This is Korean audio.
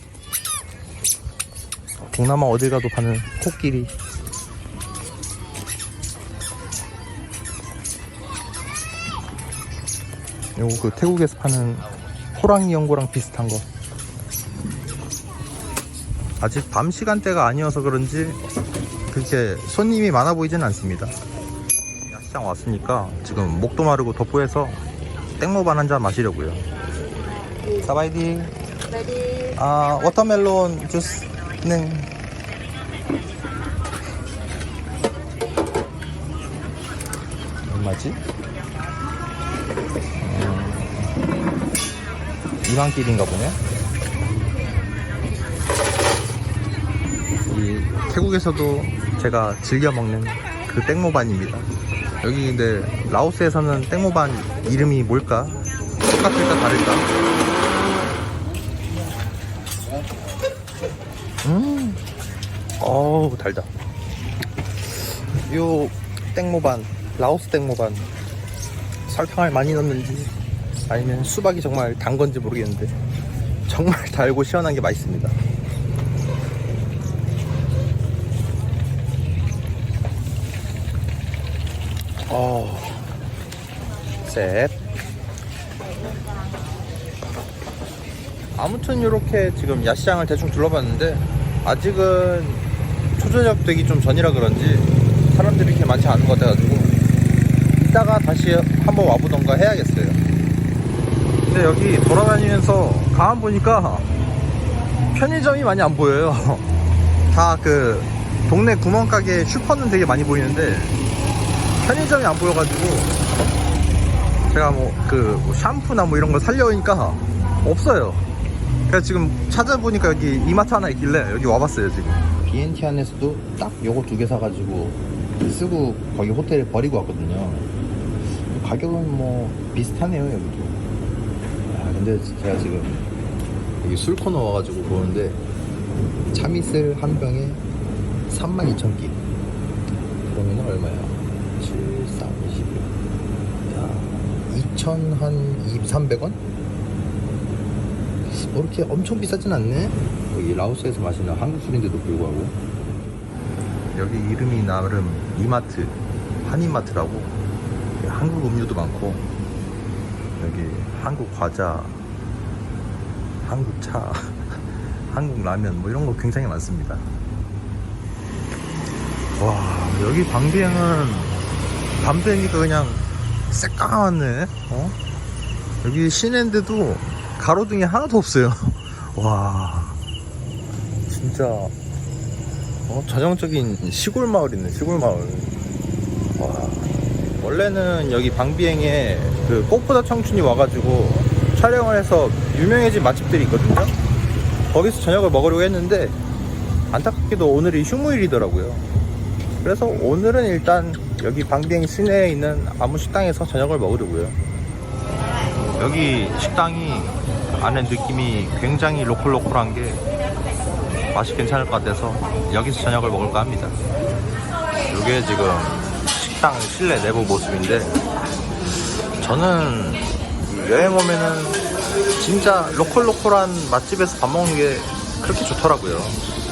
동남아 어딜 가도 파는 코끼리. 요거 그 태국에서 파는 호랑이 연고랑 비슷한 거. 아직 밤 시간대가 아니어서 그런지 그렇게 손님이 많아 보이진 않습니다. 야시장 왔으니까 지금 목도 마르고 덥고해서 땡모반 한 잔 마시려고요. 사바이디. 아 워터멜론 주스. 네. 얼마지? 2만 길인가 보네. 이 태국에서도 제가 즐겨 먹는 그 땡모반입니다. 여기 근데 라오스에서는 땡모반 이름이 뭘까? 똑같을까 다를까? 음, 어우 달다. 요 땡모반, 라오스 땡모반 설탕을 많이 넣는지 아니면 수박이 정말 단 건지 모르겠는데 정말 달고 시원한 게 맛있습니다. 어, 셋. 아무튼 이렇게 지금 야시장을 대충 둘러봤는데 아직은 초저녁 되기 좀 전이라 그런지 사람들이 이렇게 많지 않은 것 같아가지고 이따가 다시 한번 와보던가 해야겠어요. 근데 여기 돌아다니면서 가만 보니까 편의점이 많이 안 보여요. 다 그 동네 구멍가게 슈퍼는 되게 많이 보이는데 편의점이 안 보여가지고 제가 뭐 그 샴푸나 뭐 이런 거 살려니까 없어요. 그래서 지금 찾아보니까 여기 이마트 하나 있길래 여기 와봤어요 지금. BNT 안에서도 딱 요거 두 개 사가지고 쓰고 거기 호텔에 버리고 왔거든요. 가격은 뭐 비슷하네요 여기도. 아 근데 제가 지금 여기 술 코너 와가지고 보는데 참이슬 한 병에 32,000끼. 그러면 얼마야? 7, 3, 20. 자, 2,000, 한 2, 300원? 뭐 이렇게 엄청 비싸진 않네. 여기 라오스에서 마시는 한국 술인데도 불구하고 여기 이름이 나름 이마트, 한인마트라고 한국 음료도 많고 여기 한국 과자, 한국 차, 한국 라면 뭐 이런 거 굉장히 많습니다. 와 여기 방비행은 밤 되니까 그냥 새까맣네. 어? 여기 시내인데도 가로등이 하나도 없어요. 와, 진짜 어, 전형적인 시골 마을이네, 시골 마을. 와, 원래는 여기 방비행에 그 꽃보다 청춘이 와가지고 촬영을 해서 유명해진 맛집들이 있거든요. 거기서 저녁을 먹으려고 했는데 안타깝게도 오늘이 휴무일이더라고요. 그래서 오늘은 일단 여기 방비행 시내에 있는 아무 식당에서 저녁을 먹으려고요. 여기 식당이 안에 느낌이 굉장히 로컬로컬한 게 맛이 괜찮을 것 같아서 여기서 저녁을 먹을까 합니다. 이게 지금 식당 실내 내부 모습인데 저는 여행 오면은 진짜 로컬로컬한 맛집에서 밥 먹는 게 그렇게 좋더라고요.